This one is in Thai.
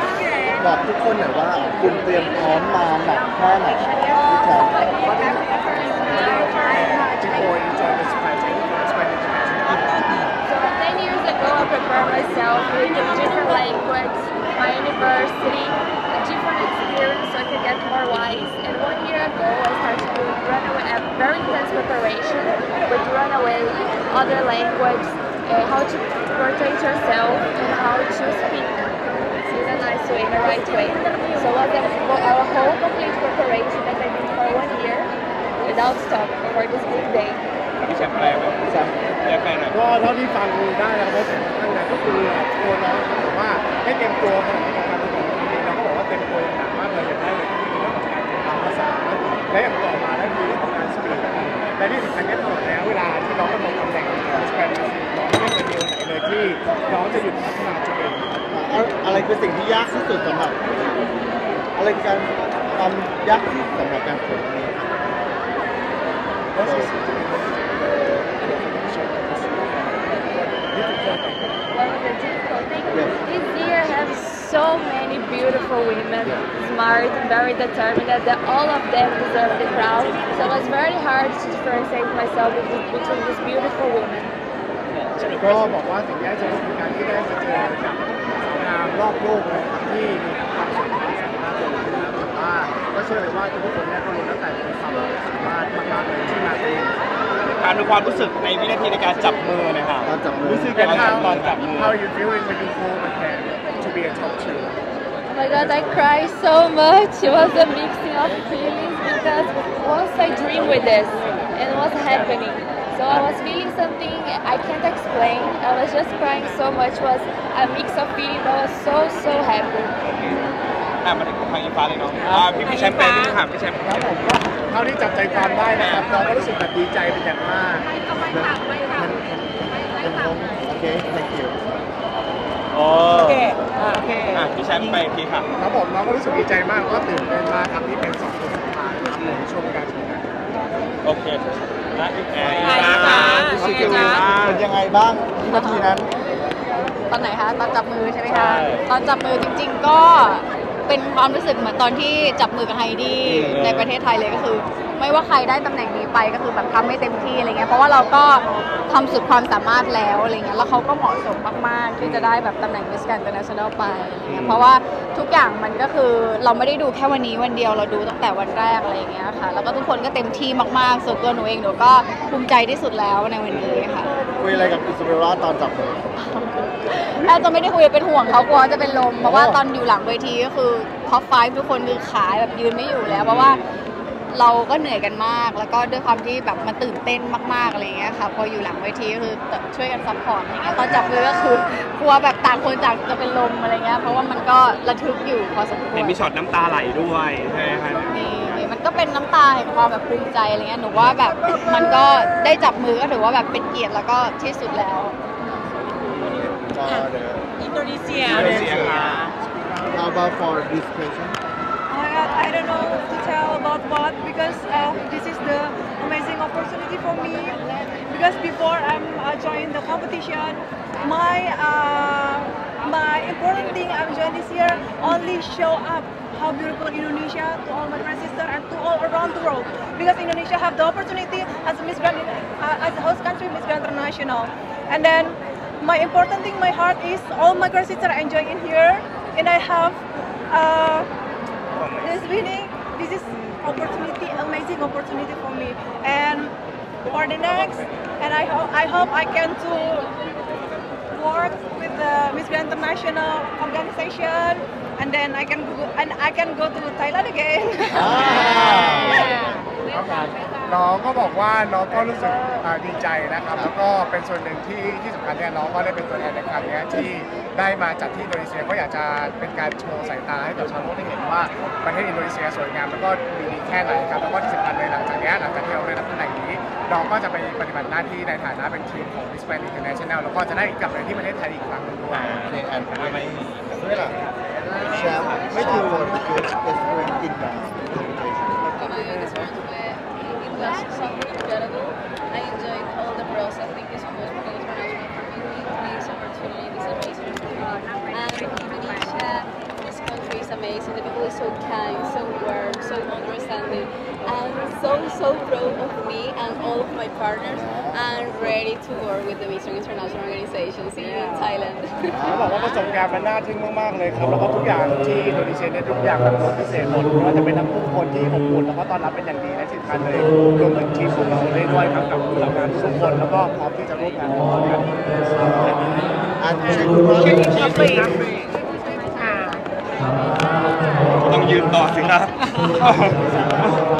บอกทุกคนหน่อยว่าคุณเตรียมพร้อมมาหนักแค่ไหนพี่แทน you I prepared myself with different my university, a different experience so I could get more wise. And one year ago, I started a very preparation other how to yourself. Right way. So it was a, a whole complete preparation that I did for one year without stop for this big day. พี่แชมป์อะไรไหมแชมป์แชมป์แฟนหน่อย ก็เท่าที่ฟังได้นะครับเพราะท่านนั้นก็คือตัวน้องบอกว่าให้เตรียมตัวขนาดในการประกอบจริงๆเราก็บอกว่าเตรียมตัวอย่างหนักมากเลยอย่างแรกเลยคือเรื่องของการทำภาษาและอย่างต่อมาแล้วคือเรื่องของการสปีดและที่สำคัญที่สุดแล้วเวลาที่น้องดำรงตำแหน่งสเปนน้องไม่เป็นเดียวไหนเลยที่น้องจะหยุดพัฒนาตัวเอง แล้วอะไรคือสิ่งที่ยากที่สุดสำหรับอะไรคือการความยากที่สุดสำหรับการฝึกนี้ This year has so many beautiful women, smart, very determined, that all of them deserve the crown. So it was very hard to differentiate myself between these beautiful women. ก็บอกว่าสิ่งที่ได้จะคือการที่ได้มาเจอกับ รอบโลกเลยครับที่มีความสามารถสามารถว่าก็เชื่อเลยว่าทุกคนเนี่ยก็รู้แล้วแต่มีความสามารถมากๆเลยที่มาเองการดูความรู้สึกในวินาทีในการจับมือนะครับตอนจับมือรู้สึกยังไงครับตอนจับมือ How you feeling when you hold the hand to be a top two Oh my god, I cried so much. It was a mixing of feelings because once I dreamed with this and it was happening. So I was feeling something I can't explain. I was just crying so much. It was a mix of feelings. I was so so happy. อะมาถึงทางอีฟ้าเลยเนาะอ่าพี่พี่แชมป์เป็นพี่ถามพี่แชมป์ครับผมก็เท่าที่จับใจความได้นะครับน้องก็รู้สึกแบบดีใจเป็นอย่างมากเป็นลมโอเค thank you โอ้โอเคอ่าโอเคอะพี่แชมป์ไปอีกทีค่ะครับผมน้องก็รู้สึกดีใจมากแล้วก็ตื่นเต้นมากครับที่เป็นสองคนสุดท้ายครับในช่วงการแข่งขันโอเคและอีกแอร์ ไปค่ะรู้สึกเป็นไงจ๊ะเป็นยังไงบ้างวินาทีนั้น ตอนไหนคะ ตอนจับมือใช่ไหมคะ ตอนจับมือจริง ๆ ก็ เป็นความรู้สึกเหมือนตอนที่จับมือกับไฮดี้ในประเทศไทยเลยก็คือ ไม่ว่าใครได้ตำแหน่งนี้ไปก็คือแบบทำให้เต็มที่อะไรเงี้ยเพราะว่าเราก็ทำสุดความสามารถแล้วอะไรเงี้ยแล้วเขาก็เหมาะสมมากๆ ที่จะได้แบบตำแหน่ง Miss Grand International ไปอะไรเงี้ยเพราะว่าทุกอย่างมันก็คือเราไม่ได้ดูแค่วันนี้วันเดียวเราดูตั้งแต่วันแรกอะไรเงี้ยค่ะแล้วก็ทุกคนก็เต็มที่มากๆส่วนตัวหนูเองหนูก็ภูมิใจที่สุดแล้วในวันนี้ ค่ะคุยอะไรกับอิสเบลล่าตอนจับมือแทบจะไม่ได้คุยเป็นห่วงเขากลัวจะเป็นลมเพราะว่าตอนอยู่หลังเวทีก็คือท็อปไฟทุกคนคือขาแบบยืนไม่อยู่แล้ว เพราะว่าเราก็เหนื่อยกันมาก แล้วก็ด้วยความที่แบบมันตื่นเต้นมากๆอะไรอย่างเงี้ยค่ะพออยู่หลังเวทีก็คือช่วยกันซัพพอร์ตอะไรเงี้ยตอนจับมือก็คือกลัวแบบต่างคนต่างจะเป็นลมอะไรเงี้ยเพราะว่ามันก็ระทึกอยู่พอสมควรเห็นมีช็อตน้ำตาไหลด้วยใช่ไหมคะ มีมีมัน ก็เป็นน้ำตาแห่งความแบบภูมิใจอะไรเงี้ยหนูว่าแบบมันก็ได้จับมือก็ถือว่าแบบเป็นเกียรติแล้วก็ที่สุดแล้วก็เดี๋ยวอินโดนีเซียอินโดนีเซียค่ะ how about for this question Oh my god, I don't know to tell about what because uh, this is the amazing opportunity for me. Because before I'm uh, joining the competition, my uh, my important thing I'm joining this year only show up how beautiful Indonesia to all my grand sister and to all around the world. Because Indonesia have the opportunity as Miss Grand uh, as a host country Miss Grand International, and then my important thing, my heart is all my grand sister enjoying in here, and I have. Uh, this winning, this is opportunity, amazing opportunity for me. And for the next, and I hope I hope I can to work with the Miss Grand International organization, and then I can go, and I can go to Thailand again. อ่า ครับน้องก็บอกว่าน้องก็รู้สึกอ่าดีใจนะครับ แล้วก็เป็นส่วนหนึ่งที่ที่สำคัญเนี่ยน้องก็ได้เป็นตัวแทนในครั้งเนี้ยที่ได้มาจัดที่อินโดนีเซียก็อยากจะเป็นการโชว์สายตาให้กับชาวโลกได้เห็นว่าประเทศอินโดนีเซียสวยงามแล้วก็ดีดีแค่ไหนครับแล้วก็ที่สำคัญเลยหลังจากเนี้ยหลังจากที่เราได้รับตำแหน่งนี้น้องก็จะไปปฏิบัติหน้าที่ในฐานะเป็นทีมของ Miss Grand International แล้วก็จะได้กลับไปที่ประเทศไทยอีกครั้งหนึงด้วยในแอนไม่ไม่ไม่ล่ะแชมป์ไม่ถือว่าคือเป็นสปริงกินดาว It was something incredible. I enjoyed all the process. Thank you so much for the international for this opportunity, this amazing opportunity. And Indonesia, this country is amazing. The people are so kind, so warm, so understanding. I'm so, so proud of me and all of my partners and ready to work with the Mission International Organizations in Thailand. เขาบอกว่าประสบการณ์มันน่าทึ่งมากๆเลยครับ แล้วก็ทุกอย่างที่อินโดนีเซียเนี่ยทุกอย่างมันพิเศษหมดไม่ว่าจะเป็นทั้งผู้คนที่อบอุ่นแล้วก็ต้อนรับเป็นอย่างดีและที่สำคัญเลยรวมถึงทีมของเราได้ด้วยครับกับเหล่างานทุกคนแล้วก็พร้อมที่จะร่วมงานกันอัน